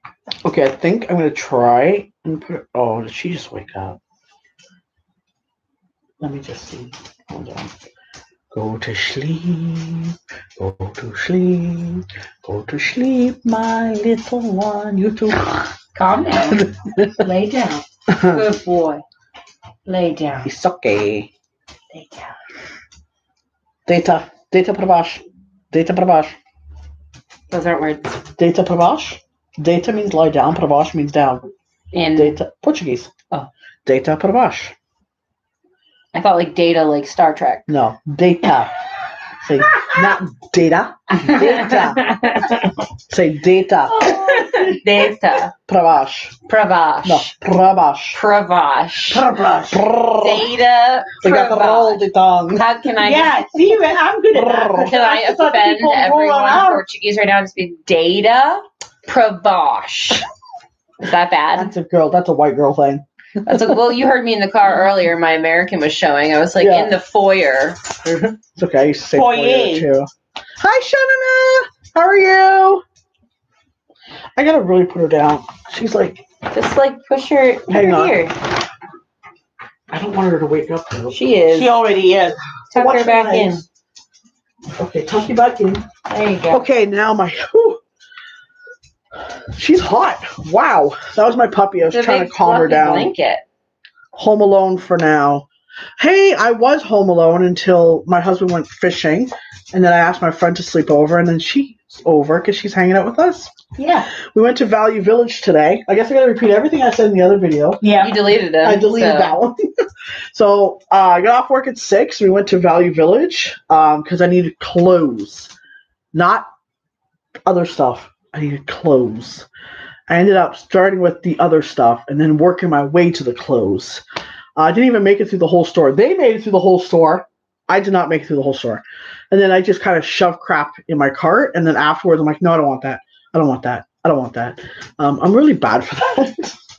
okay, I think I'm gonna try and put. It, oh, did she just wake up? Let me just see. Hold on. Go to sleep. Go to sleep. Go to sleep, my little one. You too. Calm down. Lay down. Good boy. Lay down. it's okay. Lay down. Data. Data Pravash. Data Pravash. Those aren't words. Data Pravash. Data means lie down. Pravash means down. And Data. Portuguese. Oh. Data Pravash. I thought like data, like Star Trek. No, data. Say not data. Data. Say data. data. Pravash. Pravash. No, Pravash. Pravash. Pravash. Data. We got to roll the tongue. How can I? Yeah, see, man, I'm good at that. Can I thought offend everyone it out. Portuguese right now and speak data? Pravash. Is that bad? That's a girl. That's a white girl thing. That's a, well, you heard me in the car earlier. My American was showing. I was like Yeah. in the foyer. It's okay. I used to say Foyer. foyer too. Hi, Shanana. How are you? I gotta really put her down. She's like, Just like push her Hang her on. here. I don't want her to wake up though. She is. She already is. Tuck Watch her back in. Okay, tuck you back in. There you go. Okay, now my. whew. She's hot. Wow, that was my puppy. I was It's a trying to calm her down. Blanket. Home alone for now. Hey, I was home alone until my husband went fishing, and then I asked my friend to sleep over, and then she's over because she's hanging out with us. Yeah. We went to Value Village today. I guess I gotta repeat everything I said in the other video. Yeah. You deleted it. I deleted so- that one. so uh, I got off work at six. We went to Value Village because I needed clothes, not other stuff. I needed clothes, I ended up starting with the other stuff and then working my way to the clothes. Uh, I didn't even make it through the whole store. They made it through the whole store. I did not make it through the whole store. And then I just kind of shoved crap in my cart. And then afterwards, I'm like, no, I don't want that. I don't want that. I don't want that. Um, I'm really bad for that.